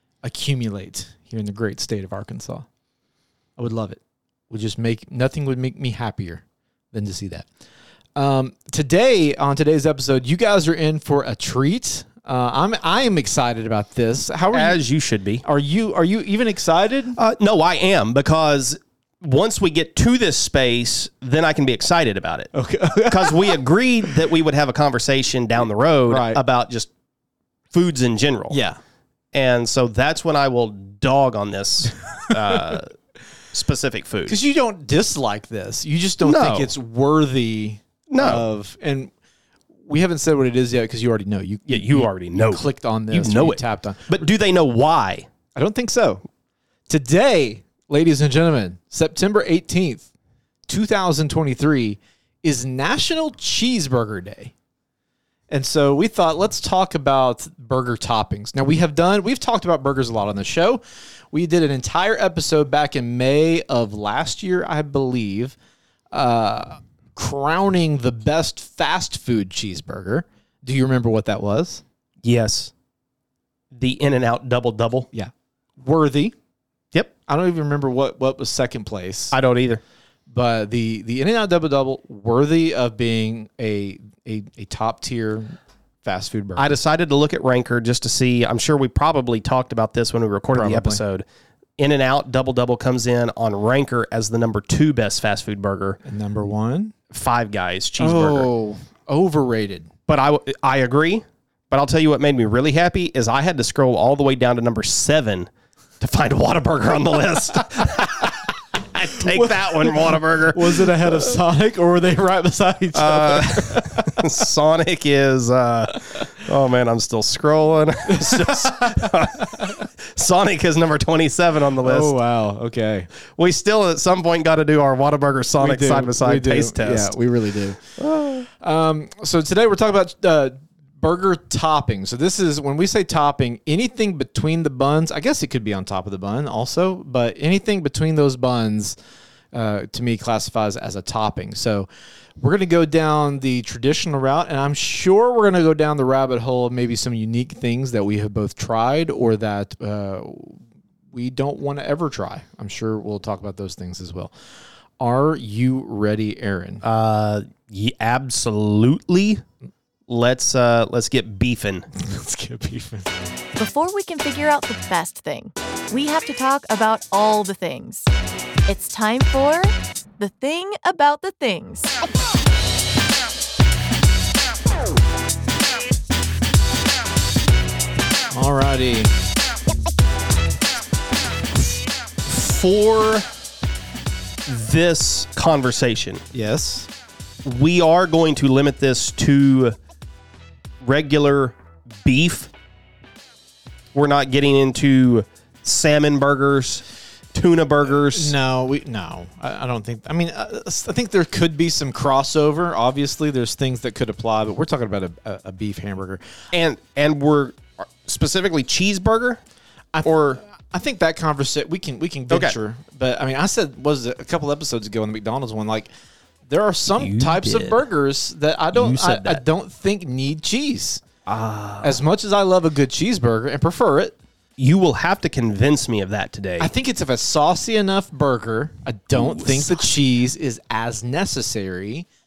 accumulate here in the great state of Arkansas. I would love it. Would just make nothing would make me happier than to see that. Um, today on today's episode, you guys are in for a treat. Uh, I'm I am excited about this. How are you? As you should be. Are you are you even excited? Uh, no, I am because once we get to this space, then I can be excited about it. Okay. Because we agreed that we would have a conversation down the road Right. about just foods in general. yeah. And so that's when I will dog on this uh, specific food. Because you don't dislike this. You just don't No. think it's worthy No. of and we haven't said what it is yet because you already know. You Yeah, you already know. clicked on this. You or know it. tapped on. But do they know why? I don't think so. Today, ladies and gentlemen, September 18th, 2023 is National Cheeseburger Day. And so we thought let's talk about burger toppings. Now we have done we've talked about burgers a lot on the show. We did an entire episode back in May of last year, I believe, uh, crowning the best fast food cheeseburger. Do you remember what that was? Yes. The In and Out double double. Yeah. Worthy. Yep. I don't even remember what what was second place, I don't either. but the the In and Out double double worthy of being a a, a top tier fast food burger. I decided to look at Ranker just to see. I'm sure we probably talked about this when we recorded Probably. the episode. In and Out Double Double comes in on Ranker as the number two best fast food burger. Number one, Five Guys cheeseburger. oh, overrated. But I I agree. But I'll tell you what made me really happy is I had to scroll all the way down to number seven to find Whataburger on the list. I take that one, Whataburger. Was it ahead of Sonic, or were they right beside each other? Sonic is. Uh, oh man, I'm still scrolling. Sonic is number 27 on the list. Oh wow. Okay. We still at some point got to do our Whataburger Sonic do. side by We side do. taste test. Yeah, we really do. um, so today we're talking about uh, burger topping. So this is when we say topping, anything between the buns. I guess it could be on top of the bun also, but anything between those buns. Uh, to me, classifies as a topping. So, we're going to go down the traditional route, and I'm sure we're going to go down the rabbit hole of maybe some unique things that we have both tried or that uh, we don't want to ever try. I'm sure we'll talk about those things as well. Are you ready, Aaron? Uh, ye- absolutely. Let's uh, let's get beefing. Let's get beefing. Before we can figure out the best thing, we have to talk about all the things. It's time for The Thing About the Things. Alrighty. For this conversation, Yes. we are going to limit this to regular beef. We're not getting into salmon burgers, tuna burgers. No, we no. I, I don't think. I mean, uh, I think there could be some crossover. Obviously, there's things that could apply, but we're talking about a, a, a beef hamburger. and and we're specifically cheeseburger or I think that conversation we can we can Okay. venture, but I mean, I said was it a couple episodes ago on the McDonald's one, like there are some types of did. burgers that I don't You I, said I that. Ah. don't think need cheese. as much as I love a good cheeseburger and prefer it, you will have to convince me of that today. I think it's if a saucy enough burger. I don't think the cheese is as necessary